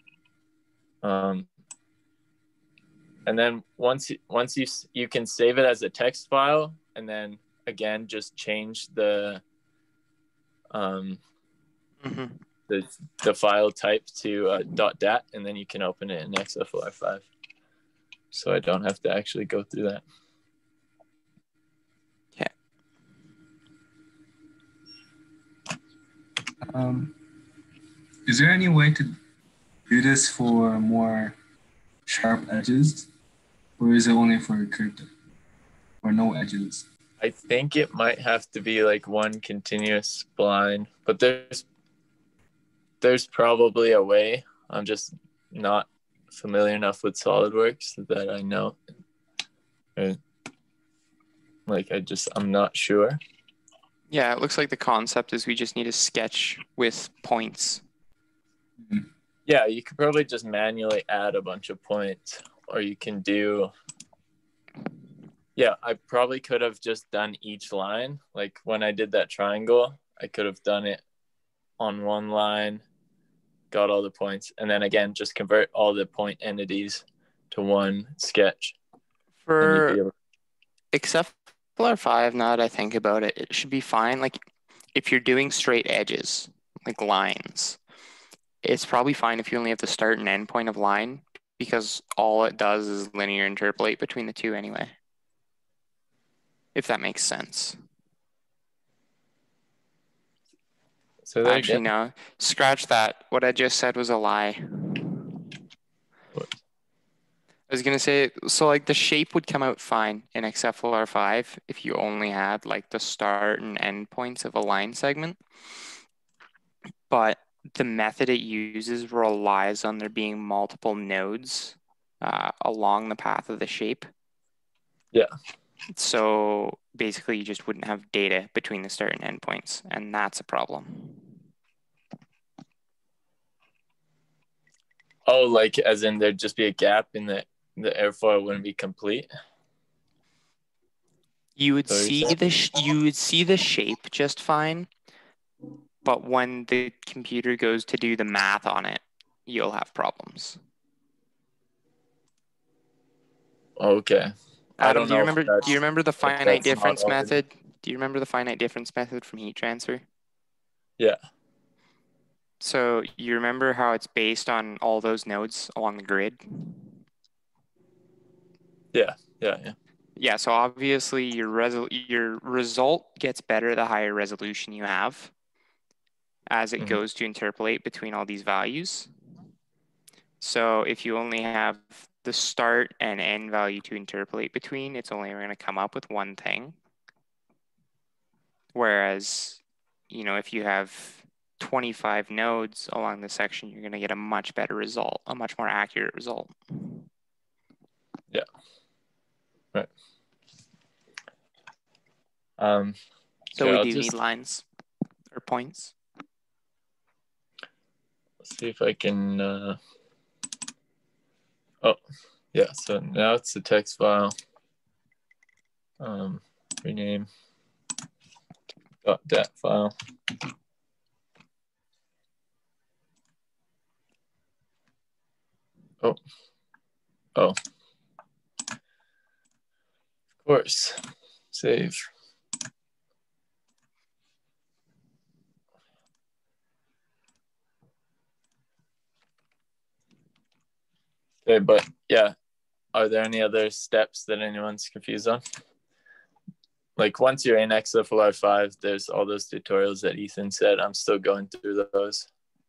Um, and then once you- once you you can save it as a text file, and then again just change the um, hmm the, the file type to uh, .dat, and then you can open it in XFLR5. So I don't have to actually go through that. Um, is there any way to do this for more sharp edges, or is it only for curved or no edges? I think it might have to be like one continuous spline, but there's there's probably a way. I'm just not familiar enough with SolidWorks that I know. Like I just I'm not sure. Yeah, it looks like the concept is we just need a sketch with points. Yeah, you could probably just manually add a bunch of points, or you can do. Yeah, I probably could have just done each line. Like when I did that triangle, I could have done it on one line, got all the points, and then again, just convert all the point entities to one sketch. and you'd be For except for 5 now that I think about it, it should be fine. Like if you're doing straight edges, like lines, it's probably fine if you only have the start and end point of line because all it does is linear interpolate between the two anyway. If that makes sense. So there Actually, again, no. Scratch that. What I just said was a lie. What? I was gonna say, so like the shape would come out fine in XFLR five if you only had like the start and end points of a line segment. But the method it uses relies on there being multiple nodes uh, along the path of the shape. Yeah. So basically, you just wouldn't have data between the start and end points, and that's a problem. Oh, like as in there'd just be a gap in the the airfoil wouldn't be complete. You would see the sh- you would see the shape just fine, but when the computer goes to do the math on it, you'll have problems. Okay. I Adam, don't do you know remember? Do you remember the finite difference method? Do you remember the finite difference method from heat transfer? Yeah. So you remember how it's based on all those nodes along the grid? Yeah, yeah. Yeah, Yeah, so obviously your resol- your result gets better the higher resolution you have as it Mhm. goes to interpolate between all these values. So if you only have the start and end value to interpolate between, it's only going to come up with one thing. Whereas, you know, if you have 25 nodes along the section, you're going to get a much better result, a much more accurate result. Yeah. Right. Um, So Okay, we I'll do just- need lines or points. let's see if I can. Uh... Oh, yeah. So now it's the text file. Um, rename dot dat file. Oh, oh. Of course. Save. Okay, but yeah, are there any other steps that anyone's confused on? Like once you're in XFLR five, there's all those tutorials that Ethan said. I'm still going through those.